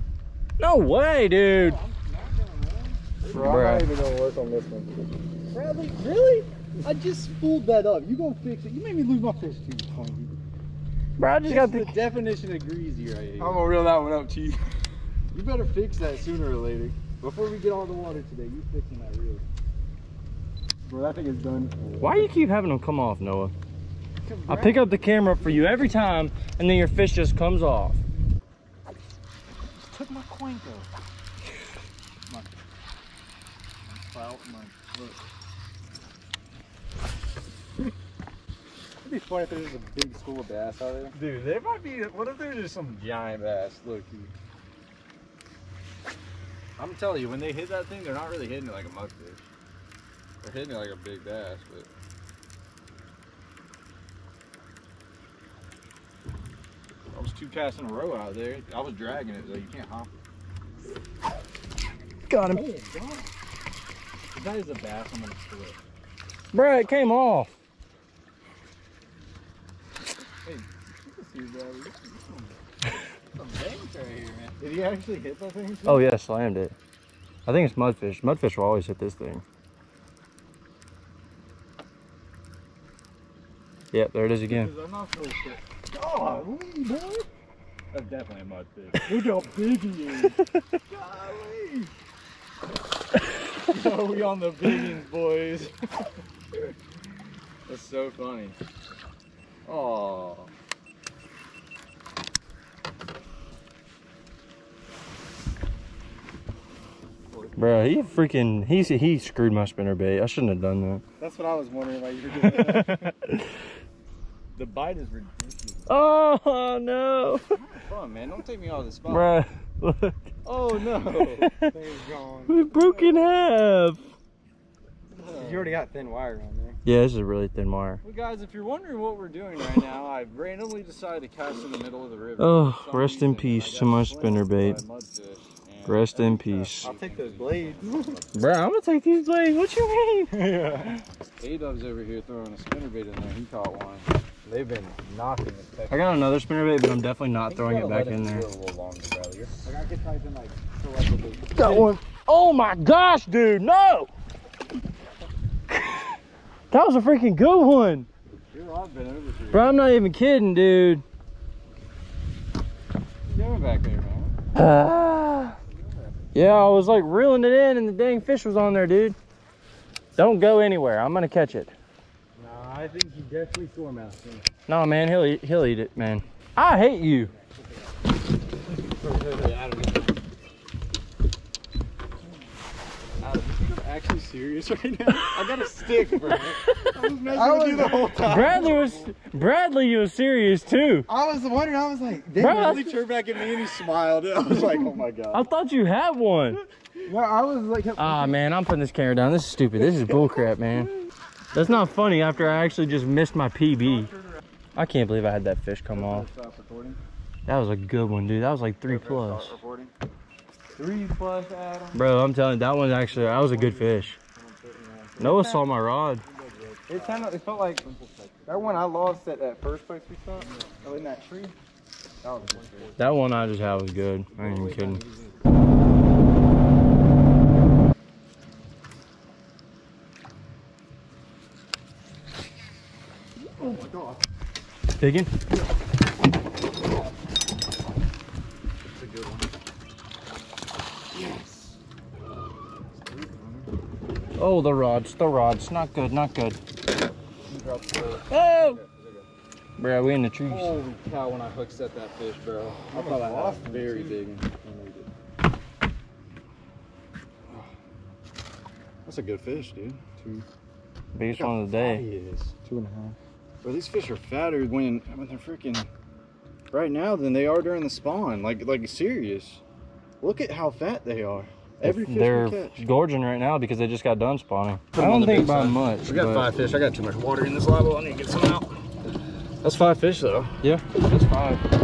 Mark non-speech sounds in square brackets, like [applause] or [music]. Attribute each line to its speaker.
Speaker 1: No way, dude.
Speaker 2: Bro,
Speaker 1: Bruh.
Speaker 2: I'm not even gonna work on this one.
Speaker 3: Bradley, really? I just spooled that up. You gonna fix it? You made me lose my fish too, Tony.
Speaker 1: Bro, I just got the.
Speaker 3: definition of greasy right here.
Speaker 2: I'm gonna reel that one up to you.
Speaker 3: You better fix that sooner or later. Before we get all the water today, you fixing that reel.
Speaker 2: Bro, that thing is done.
Speaker 1: Why do you keep having them come off, Noah? I pick up the camera for you every time, and then your fish just comes off.
Speaker 3: I Took my coin though. My clout, my look.
Speaker 2: It'd be funny if there's a big school of bass out there.
Speaker 3: Dude, there might be. What if there's just some giant bass? Look, I'm telling you, when they hit that thing, they're not really hitting it like a mudfish. They're hitting it like a big bass, but. I was two casts in a row out there. I was dragging it though. You can't hop it.
Speaker 1: Got him.
Speaker 2: Oh, if that is a bass, I'm gonna split.
Speaker 1: Bro, it came off.
Speaker 3: Did he actually hit that thing?
Speaker 1: Oh yeah, slammed it. I think it's mudfish. Mudfish will always hit this thing. Yep, there it is again.
Speaker 3: I'm not so sure. God, boy. That's definitely a mudfish. [laughs] Look how big he is. Golly. oh, we on the biggins, boys. [laughs] That's so funny. Oh.
Speaker 1: Bro, he freaking he he screwed my spinner bait. I shouldn't have done that.
Speaker 3: That's what I was wondering why you were doing that. [laughs] the bite is ridiculous.
Speaker 1: Oh no,
Speaker 3: Come on, man. Don't take me out of the spot.
Speaker 1: bro, oh, look,
Speaker 3: Oh, no. [laughs]
Speaker 2: Thing's gone.
Speaker 1: we broke in half.
Speaker 2: You already got thin wire on there.
Speaker 1: Yeah, this is a really thin wire.
Speaker 3: Well, guys, if you're wondering what we're doing right now, I randomly decided to cast in the middle of the river.
Speaker 1: Oh,
Speaker 3: For
Speaker 1: rest in peace to my spinner
Speaker 3: by
Speaker 1: bait.
Speaker 3: Mudfish, and
Speaker 1: Rest in
Speaker 3: every time-
Speaker 1: peace.
Speaker 2: I'll take those blades. [laughs]
Speaker 1: Bro, I'm gonna take these blades. What you mean? [laughs]
Speaker 2: yeah.
Speaker 3: A-Dub's over here throwing a spinner bait in there. He caught one.
Speaker 2: They've been knocking this
Speaker 1: I got another spinner bait, but I'm definitely not throwing it back in there.
Speaker 2: A little longer, Like I could type in like
Speaker 1: Got one. Oh my gosh, dude, no! [laughs] That was a freaking good one.
Speaker 3: Your rod been over here.
Speaker 1: Bro, I'm not even kidding, dude.
Speaker 3: What you doing back there, man? [sighs]
Speaker 1: Ah. Yeah, I was like reeling it in and the dang fish was on there, dude. Don't go anywhere. I'm gonna catch it.
Speaker 2: Nah, I think he definitely sore mouthed him.
Speaker 1: No, man, he'll eat, he'll eat it, man. I hate you. [laughs]
Speaker 3: Actually serious right now? I got a stick, bro. [laughs] I was messing
Speaker 2: I
Speaker 3: with you
Speaker 2: was-
Speaker 3: the whole time.
Speaker 1: Bradley was Bradley, you was serious too.
Speaker 2: I was wondering. I was like,
Speaker 1: Bro,
Speaker 2: damn.
Speaker 3: He turned back at me and he smiled. I was like, oh my god.
Speaker 1: I thought you had one.
Speaker 2: No, I was like,
Speaker 1: Ah, man, I'm putting this camera down. This is stupid. This is bullcrap, man. That's not funny after I actually just missed my PB. I can't believe I had that fish come off. That was a good one, dude. That was like three plus.
Speaker 3: Three plus, Adam.
Speaker 1: Bro, I'm telling you, that one actually, that was a good fish. Noah saw my rod.
Speaker 2: it kind of, it felt like that one I lost at that first place we saw. Oh, in that tree. That was one.
Speaker 1: That one I just had was good. I ain't even kidding.
Speaker 2: Oh my god.
Speaker 1: Digging?
Speaker 3: It's a good one.
Speaker 1: Oh, the rods, the rods. Not good, not good.
Speaker 3: He dropped the-
Speaker 1: Oh! Bro, we in the trees.
Speaker 3: Holy cow, when I hook set that fish, bro. I thought I had a very big one. That's a good fish, dude. Two.
Speaker 1: Biggest one of the day.
Speaker 3: He is.
Speaker 2: Two and a half.
Speaker 3: Bro, these fish are fatter when when they're freaking right now than they are during the spawn. Like like serious. Look at how fat they are. Every fish
Speaker 1: They're gorging right now because they just got done spawning.
Speaker 3: Put
Speaker 1: I
Speaker 3: 'em on
Speaker 1: don't think by
Speaker 3: side.
Speaker 1: much.
Speaker 3: We got five fish. I got too much water in this labo. I need to get some out. That's five fish though.
Speaker 1: Yeah, that's five.